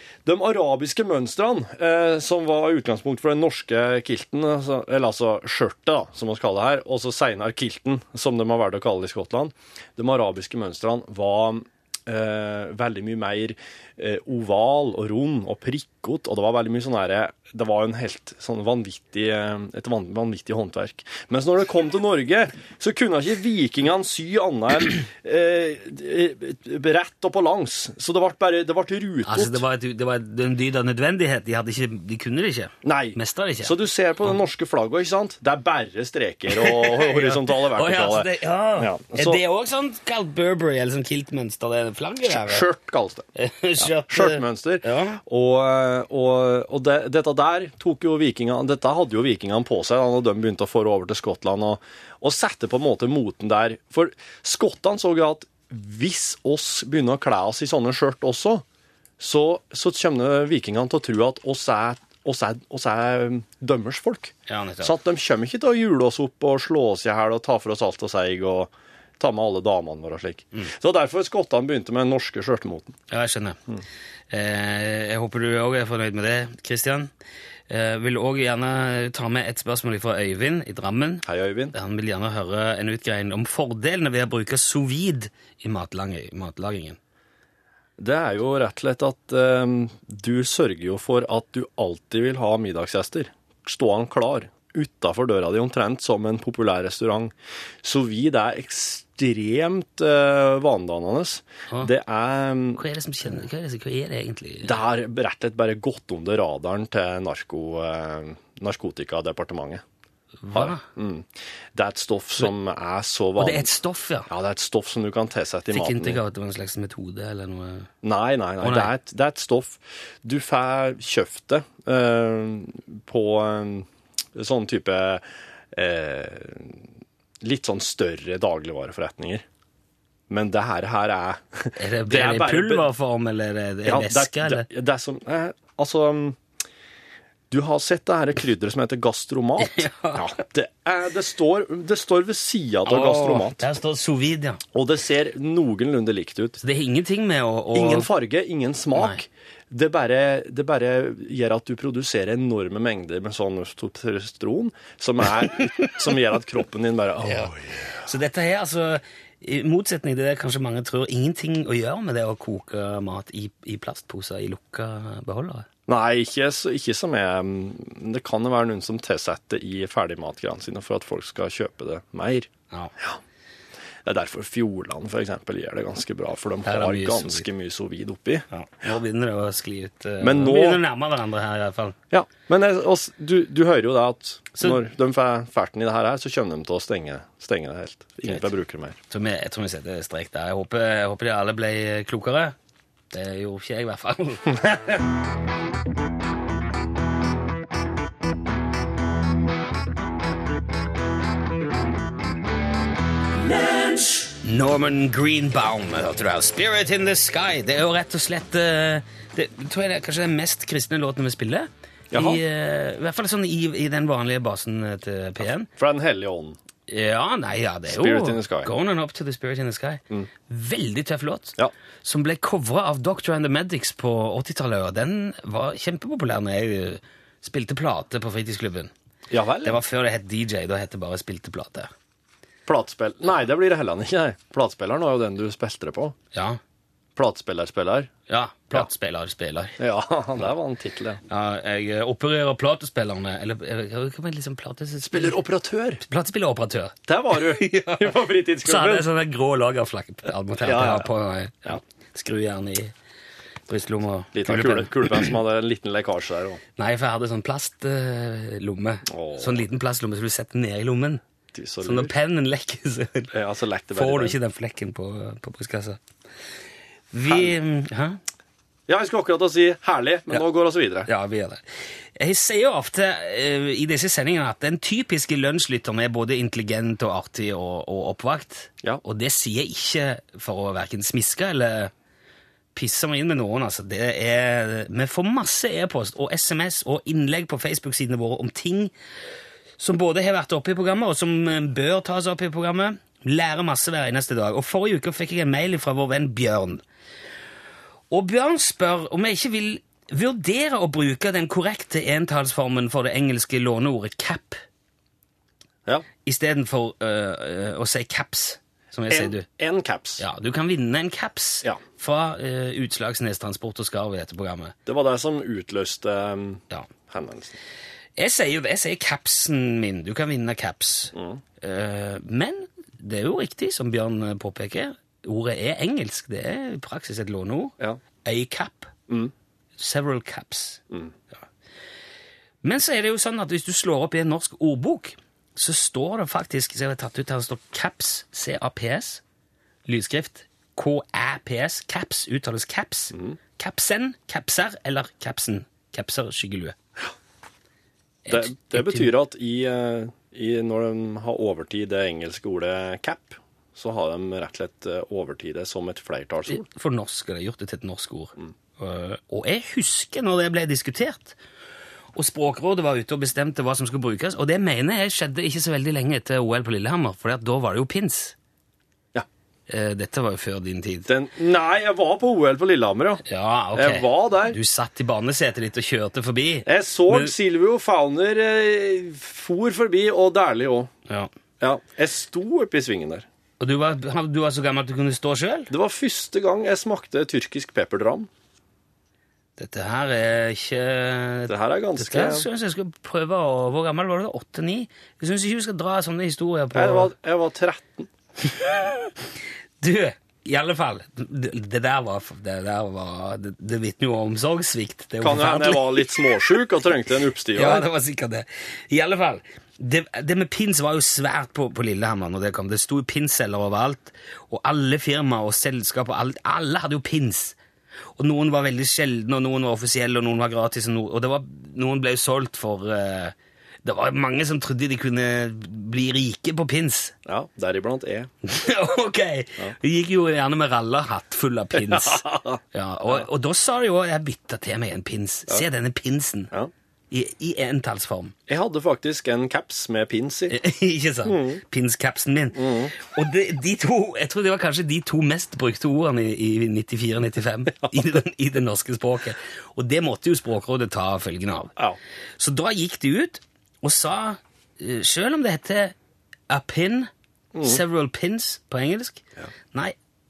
de arabiske mønstrene, eh, som var utgangspunkt for den norske kilten, altså, eller altså skjørtet, da, som vi kaller det her, og så senere kilten, som de har valgt å kalle det i Skottland, de arabiske mønstrene var eh, veldig mye mer eh, oval og rund og prikkete, og det var veldig mye sånn herre Det var jo en helt sånn vanvittig eh, Et van, vanvittig håndverk. Mens når det kom til Norge, så kunne ikke vikingene sy annet enn eh, eh, rett og på langs. Så det ble bare Det ble rutet. Altså, det var, et, det var et- en dyd av nødvendighet. De, hadde ikke, de kunne det ikke. Nei. Mestra det ikke. Så du ser på det norske flagget, ikke sant? Det er bare streker og horisontale Å, ja, altså, vertikale. det, ja. Ja, Er så- det òg sånn kalt Burberry, eller sånn kiltmønster? Det er flagget der. vet du? Skjørt kalles det. Skjørt. Skjørtmønster. Ja. Og, og, og det, dette der tok jo vikingene Dette hadde jo vikingene på seg da når de begynte å få det over til Skottland og, og sette på en måte moten der. For skottene så jo at hvis oss begynner å kle oss i sånne skjørt også, så, så kommer vikingene til å tro at oss er, oss er, oss er dømmers folk. Ja, nettopp. så at de kommer ikke til å jule oss opp og slå oss i hjel og ta for oss alt og seig og ta med alle damene våre og slik. Mm. Så derfor skottene begynte med den norske skjørtemoten. Ja, jeg skjønner. Eh, jeg håper du òg er fornøyd med det, Christian. Eh, vil òg gjerne ta med et spørsmål fra Øyvind i Drammen. Hei, Øyvind. Han vil gjerne høre en utgreiing om fordelene ved å bruke sous vide i matlang- matlagingen. Det er jo rett og slett at ehm, du sørger jo for at du alltid vil ha middagsgjester. Stå han klar utafor døra di, omtrent som en populær restaurant. Sous vide er ekstremt uh, vanedannende. Ah. Det er Hva er det som kjenner Hva er det, hva er det egentlig? det har rett og slett bare gått under radaren til narko, eh, narkotikadepartementet. Hva? Mm. Det er et stoff som er så Og det vanlig. er et stoff, ja. Ja, det er et stoff som du kan tilsette i Fikk maten. inntrykk av at det var en slags metode eller noe. Nei, nei, nei. Å, nei. Det, er et, det er et stoff. Du får kjøpt det eh, på eh, sånn type eh, litt sånn større dagligvareforretninger. Men det her, her er Er det, Det er er det i bare- pulverform, eller er det i Ja, det, væske? er- eller? det, det er som eh, Altså mm, du har sett det her krydderet som heter gastromat? Ja. det, er, det, står, det står ved sida av Åh, gastromat, Der står sovid, ja. og det ser noenlunde likt ut. Så det er ingenting med å, å Ingen farge, ingen smak. Det bare, det bare gjør at du produserer enorme mengder med sånn testosteron, som, er, som gjør at kroppen din bare «Åh, Så dette her, altså i motsetning til det kanskje mange tror, ingenting å gjøre med det å koke mat i, i plastposer i lukka beholdere. Nei, ikke, s- ikke som jeg men Det kan jo være noen som tilsetter i ferdigmatgreiene sine for at folk skal kjøpe det mer. Ja. Det er derfor Fjordland for eksempel gjør det ganske bra, for de er det har mye sous ganske mye sous vide oppi. Nå begynner det å skli ut. eh, Men nå- Vi begynner å nærme hverandre her, i hvert fall. Ja, men jeg, oss- du, du hører jo det at Så- når de får ferten i det her, her, så kommer de til å stenge, stenge det helt. Ingen får bruke det mer. Så vi, jeg tror vi setter strek der. Jeg håper, jeg håper de alle ble klokere. Det gjorde ikke jeg, i hvert fall. Norman Greenbaum, hørte du her. 'Spirit in the Sky'. Det er jo rett og slett eh, det, tror jeg det er kanskje den mest kristne låten vi spiller. I, Jaha. eh, I hvert fall sånn i, i den vanlige basen eh, til P1. Fra Den hellige ånd. Ja, nei, ja, det er Spirit jo in the Sky. Mm. Going on up to the Spirit in the Sky. Veldig tøff låt, Ja. som ble covra av Doctor and the Medics på 80-tallet. Og den var kjempepopulær når jeg eh, spilte plate på fritidsklubben. Ja vel? Det var før det het DJ. Da het det bare spilte plate. Platespill... Nei, det blir det heller ikke. Nei. Platespilleren var jo den du spilte det på. Ja. Platespillerspiller. ja platespiller, spiller. Ja, det var en tittel, ja. Ja, jeg eh, opererer platespillerne Eller eh, hva var det liksom platespiller? Spilleroperatør. Platespilleroperatør. Der var du ja. på Så hadde fritidsklubben. jeg sånne grå lagerflagg admontert Ja, ja, ja. her på eh, ja. skrujern i brystlomma. og Liten kulepenn. kule, kulepenn som hadde en liten lekkasje der. Og. Nei, for jeg hadde sånn plastlomme. Åh. Sånn liten plastlomme som du setter ned i lommen. Du, så Så når lurt. pennen lekker, så Ja, så lekk det får veldig du ikke den flekken på, på brystkassa. Vi mm, Hæ? Ja, jeg skulle akkurat til å si herlig, men nå går vi videre. Ja, vi gjør det. Jeg sier jo ofte eh, i disse sendingene at den typiske lunsjlytteren er både intelligent og artig og, og oppvakt. Ja. Og det sier jeg ikke for å verken smiske eller pisse meg inn med noen. altså. Det er, vi får masse e-post og SMS og innlegg på Facebook-sidene våre om ting som både har vært oppe i programmet, og som eh, bør tas opp i programmet. Lærer masse hver eneste dag. Og Forrige uke fikk jeg en mail fra vår venn Bjørn. Og Bjørn spør om jeg ikke vil vurdere å bruke den korrekte entallsformen for det engelske låneordet cap Ja. istedenfor øh, øh, å si caps, som jeg sier En, du. en caps. Ja, Du kan vinne en caps Ja. fra øh, Utslagsnes Transport og Skarv i dette programmet. Det var det som utløste um, Ja. henvendelsen. Jeg sier jo jeg sier capsen min. Du kan vinne caps. Mm. Eh, men det er jo riktig, som Bjørn eh, påpeker, ordet er engelsk. Det er i praksis et låneord. Ja. A cap. Mm. Several caps. Ja. Men så er det jo sånn at hvis du slår opp i en norsk ordbok, så står det faktisk så jeg har tatt ut her, det står caps, C-A-P-S, lydskrift, K-A-P-S, caps, uttales caps, Mm. capsen, capser eller capsen, capser, skyggelue. Det, det betyr at i, eh, i, når de har overtid det engelske ordet cap, så har de rett og slett eh, overtid det som et flertallsord. For norsk er det gjort det til et norsk ord. Eh, og jeg husker når det ble diskutert, og Språkrådet var ute og bestemte hva som skulle brukes, og det mener jeg skjedde ikke så veldig lenge etter OL på Lillehammer, for da var det jo pins. Ja. Eh, dette var jo før din tid. Den, nei, jeg var på OL på Lillehammer, ja. Ja, ok. Jeg var der. Du satt i barnesetet ditt og kjørte forbi. Jeg så Men- Silvio Fauner eh, for forbi, og Dæhlie òg. Ja. Ja, jeg sto oppe i svingen der. Og du var, du var så gammel at du kunne stå sjøl? Det var første gang jeg smakte tyrkisk pepperdram. Dette her er ikke Det her er ganske Dette syns jeg skal prøve å Hvor gammel var du? Åtte-ni? Jeg syns ikke vi skal dra sånne historier på Jeg var, jeg var 13. Du, I alle fall, det, det der var Det, der var, det, det vitner jo om omsorgssvikt. Det er jo Kan jo forferdelig. hende jeg var litt småsjuk og trengte en Ja, oppstiger. det var sikkert det. I alle fall, det, det med pins var jo svært på, på Lillehammer når det kom. Det sto jo pinsselger overalt, og alle firmaer og selskap og alt, alle hadde jo pins. Og noen var veldig sjeldne, og noen var offisielle, og noen var gratis, og, no, og det var, noen ble jo solgt for eh, Det var mange som trodde de kunne bli rike på pins. ja Deriblant E. ok! De gikk jo gjerne med rallerhatt full av pins. Ja. Ja, og, og da sa de jo Jeg bytta til meg en pins. Se denne pinsen. Ja. I, i entallsform. Jeg hadde faktisk en caps med pins i. ikke sant? Mm. Pinskapsen min. Og de, de to, jeg tror det var kanskje de to mest brukte ordene i, i 94-95 i, den- i det norske språket. Og det måtte jo Språkrådet ta følgen av. Ja. Så da gikk de ut og sa, eh, selv om det heter a pin, Mm. several pins på engelsk, nei,